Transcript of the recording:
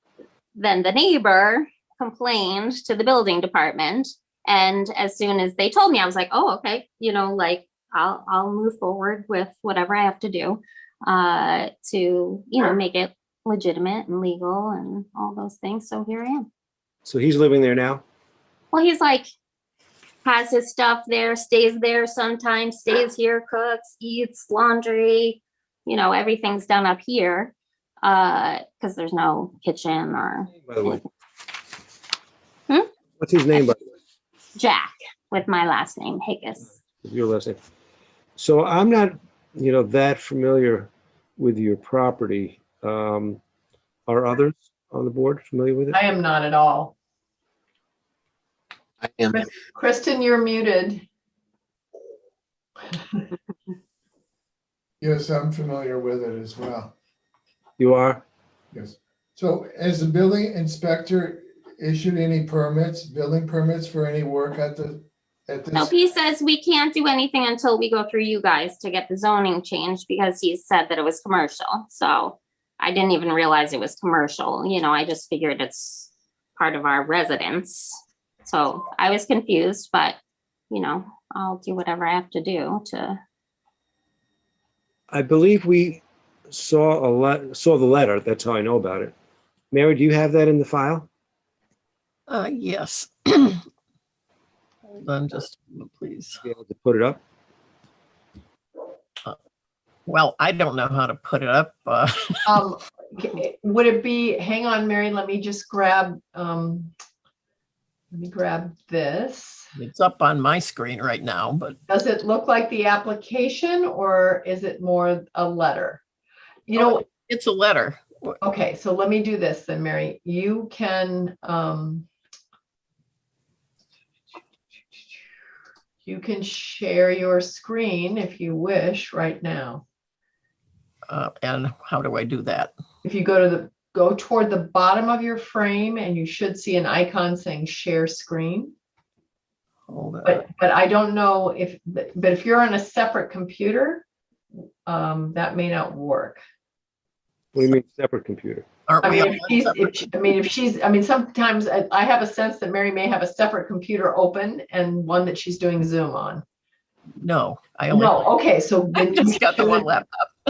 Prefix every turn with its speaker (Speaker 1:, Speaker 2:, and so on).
Speaker 1: then the neighbor complained to the building department. And as soon as they told me, I was like, oh, okay, you know, like I'll, I'll move forward with whatever I have to do uh, to, you know, make it legitimate and legal and all those things. So here I am.
Speaker 2: So he's living there now?
Speaker 1: Well, he's like, has his stuff there, stays there sometimes, stays here, cooks, eats, laundry, you know, everything's done up here. Uh, cause there's no kitchen or
Speaker 2: By the way.
Speaker 1: Hmm?
Speaker 2: What's his name, by the
Speaker 1: Jack with my last name, Higgis.
Speaker 2: way? Your last name. So I'm not, you know, that familiar with your property. Um, Are others on the board familiar with it?
Speaker 3: I am not at all.
Speaker 4: I am.
Speaker 3: Kristen, you're muted.
Speaker 5: Yes, I'm familiar with it as well.
Speaker 2: You are?
Speaker 5: Yes. So has the building inspector issued any permits, building permits for any work at the, at
Speaker 1: Nope,
Speaker 5: this?
Speaker 1: he says we can't do anything until we go through you guys to get the zoning changed because he said that it was commercial. So I didn't even realize it was commercial, you know, I just figured it's part of our residence. So I was confused, but you know, I'll do whatever I have to do to,
Speaker 2: I believe we saw a lot, saw the letter. That's how I know about it. Mary, do you have that in the file?
Speaker 6: Uh, yes. Hold on just, a moment, please.
Speaker 2: Be able to put it up?
Speaker 6: Well, I don't know how to put it up. uh,
Speaker 3: Um, g- would it be, hang on, Mary, let me just grab, um, let me grab this.
Speaker 6: It's up on my screen right now, but
Speaker 3: Does it look like the application or is it more a letter? You know,
Speaker 6: Oh, it's a letter.
Speaker 3: okay, so let me do this then, Mary. You can, um, you can share your screen if you wish right now.
Speaker 6: Uh, and how do I do that?
Speaker 3: If you go to the, go toward the bottom of your frame and you should see an icon saying share screen.
Speaker 6: Hold on.
Speaker 3: But, but I don't know if, but but if you're on a separate computer, um, that may not work.
Speaker 2: What do you mean, separate computer?
Speaker 6: Aren't
Speaker 3: I
Speaker 6: we?
Speaker 3: mean,
Speaker 6: on
Speaker 3: if she's,
Speaker 6: separate-
Speaker 3: if she- I mean, if she's, I mean, sometimes I, I have a sense that Mary may have a separate computer open and one that she's doing Zoom on.
Speaker 6: No, I only,
Speaker 3: No, okay, so.
Speaker 6: I
Speaker 3: then
Speaker 6: just got the
Speaker 3: you
Speaker 6: one
Speaker 3: should-
Speaker 6: laptop.